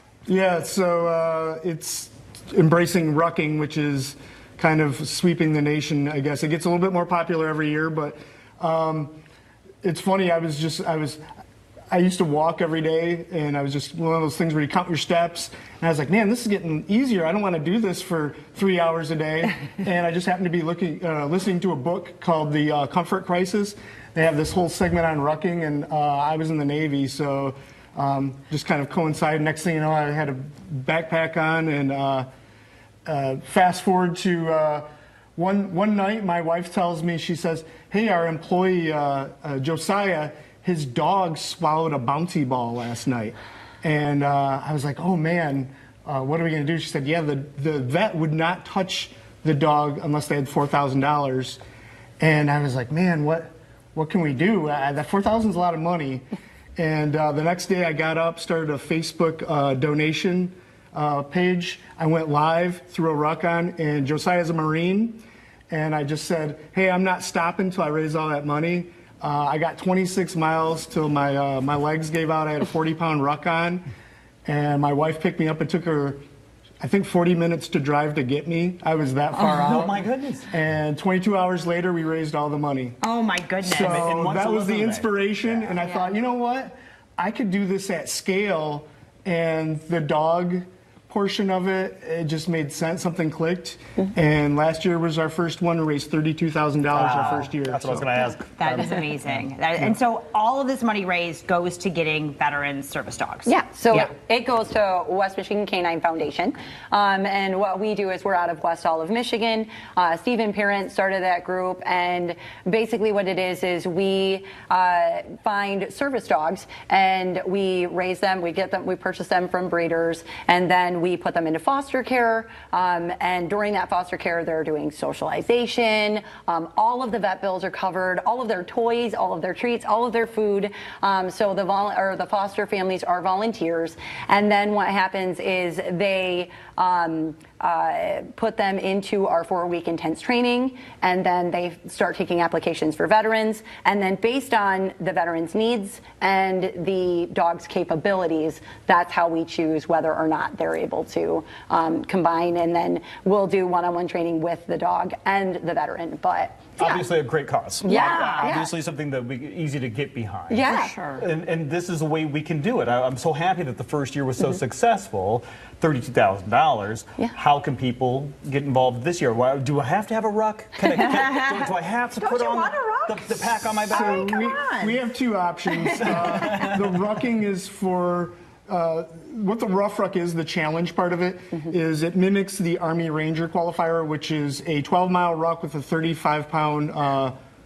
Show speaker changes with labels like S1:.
S1: Yeah, so uh, it's embracing rucking, which is kind of sweeping the nation, I guess. It gets a little bit more popular every year, but um, it's funny. I was just, I was, I used to walk every day, and I was just one of those things where you count your steps, and I was like, man, this is getting easier. I don't want to do this for three hours a day. and I just happened to be looking, uh, listening to a book called The uh, Comfort Crisis. They have this whole segment on rucking, and uh, I was in the Navy, so um, just kind of coincided. Next thing you know, I had a backpack on, and uh, uh, fast forward to uh, one, one night, my wife tells me, she says, hey, our employee, uh, uh Josiah, his dog swallowed a bouncy ball last night. And uh, I was like, oh man, uh, what are we going to do? She said, yeah, the, the vet would not touch the dog unless they had $4,000. And I was like, man, what, what can we do? that 4000 is a lot of money. And the next day I got up, started a Facebook donation uh, page. I went live through a ruck on, and Josiah's a Marine. And I just said, hey, I'm not stopping until I raise all that money. Uh, I got 26 miles till my, uh, my legs gave out. I had a 40 pound ruck on. And my wife picked me up. It took her, I think, 40 minutes to drive to get me. I was that far
S2: oh,
S1: out.
S2: Oh, my goodness.
S1: And 22 hours later, we raised all the money.
S3: Oh, my goodness.
S1: So that was the inspiration. Yeah. And I yeah. thought, you know what? I could do this at scale. And the dog portion of it, it just made sense. Something clicked. Mm-hmm. And last year was our first one to raise $32,000 wow. our first year.
S2: That's what I was going to ask.
S3: That is amazing. That, and so all of this money raised goes to getting veterans service dogs.
S4: Yeah. So yeah. it goes to West Michigan Canine Foundation. Um, and what we do is we're out of West Olive, Michigan. Uh, Stephen Parent started that group. And basically what it is is we uh, find service dogs and we raise them, we get them, we purchase them from breeders, and then we put them into foster care, um, and during that foster care, they're doing socialization. Um, all of the vet bills are covered, all of their toys, all of their treats, all of their food. Um, so the vol- or the foster families are volunteers, and then what happens is they um, uh, put them into our four-week intense training, and then they start taking applications for veterans. And then based on the veterans' needs and the dog's capabilities, that's how we choose whether or not they're able to um, combine. And then we'll do one-on-one training with the dog and the veteran. But
S2: yeah. obviously a great cause.
S4: Yeah.
S2: Obviously yeah. something that we easy to get behind.
S4: Yeah.
S3: For sure.
S2: And, and this is a way we can do it. I, am so happy that the first year was so mm -hmm. successful. $32,000.
S4: Yeah.
S2: How can people get involved this year? Why, do I have to have a ruck? Can I, can, do, do, I have to
S3: Don't
S2: put
S3: on
S2: the, the, pack on my back?
S3: So we,
S1: we, have two options. Uh, the rucking is for uh, what the Ruff Ruck is, the challenge part of it, mm -hmm. is it mimics the Army Ranger qualifier, which is a 12 mile ruck with a 35 pound uh,